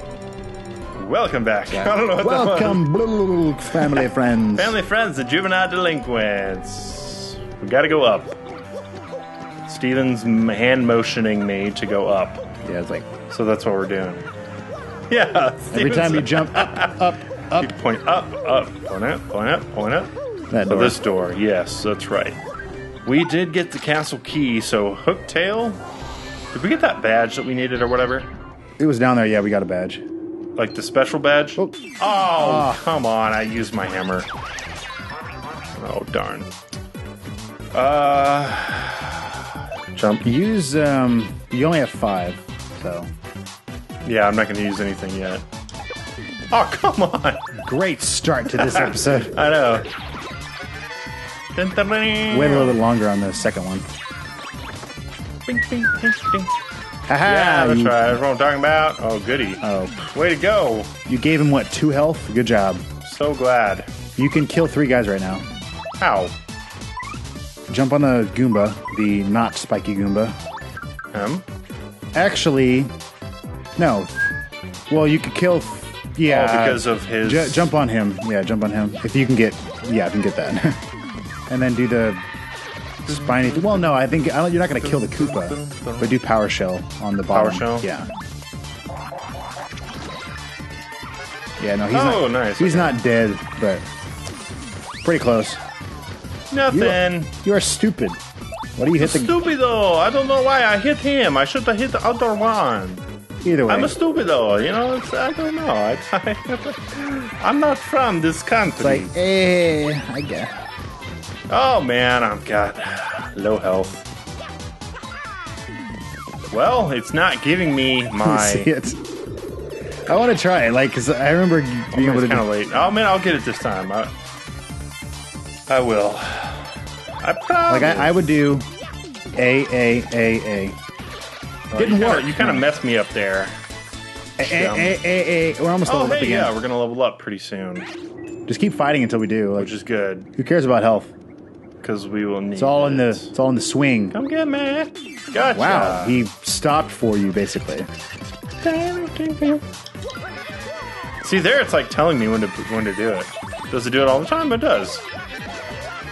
Welcome back. I don't know what. Welcome, blah, family friends. Family friends, the juvenile delinquents. We gotta go up. Steven's hand motioning me to go up. Yeah, it's like So that's what we're doing. Yeah. every time you jump up, up, up. You point up, up, point up, point up, point up. That So door. this door, yes, that's right. We did get the castle key, so Hooktail. Did we get that badge that we needed or whatever? It was down there. Yeah, we got a badge. Like the special badge? Oh. Oh, come on, I used my hammer. Oh, darn. Uh. Jump. Use um. You only have five, so Yeah, I'm not going to use anything yet. Oh, come on. great start to this episode. I know. Wait a little bit longer on the second one. Bing, bing, bing, bing. Haha! Yeah, that's you, right. That's what I'm talking about. Oh, goody. Oh, Way to go. you gave him what? Two health. Good job. So glad. You can kill three guys right now. How? Jump on the Goomba, the not spiky Goomba. Him? Actually, no. Well, you could kill. Yeah, oh, because of his. Ju- jump on him. Yeah, jump on him. If you can get, yeah, I can get that, and then do the spiny. Well, no, I think I don't, you're not going to kill the Koopa, but do power shell on the bottom. Power shell? Yeah. Yeah, no, he's Oh, not. nice, He's okay. not dead, but pretty close. You are, Nothing. you are stupid. What do you hit the? Stupido. I don't know why I hit him. I should have hit the other one. Either way, I'm a stupido. You know, it's, I don't know. I, I, am not from this country. like, eh, I guess. Oh man, I've got low health. Well, it's not giving me my. see it. I want to try it, like, cause I remember oh, being able It's to. kind of late. Oh man, I'll get it this time. I, I will. I promise. like, I, I would do A A A A. Oh, didn't you kinda- work. You kind of messed me up there. A A A A. We're almost Oh leveled up again. yeah, we're gonna level up pretty soon, Just keep fighting until we do. Like, which is good who cares about health? Because we will need. It's all in the. it. It's all in the swing. Come get me. Gotcha. Wow, he stopped for you basically. See there, it's like telling me when to when to do it. Does it do it all the time? It does.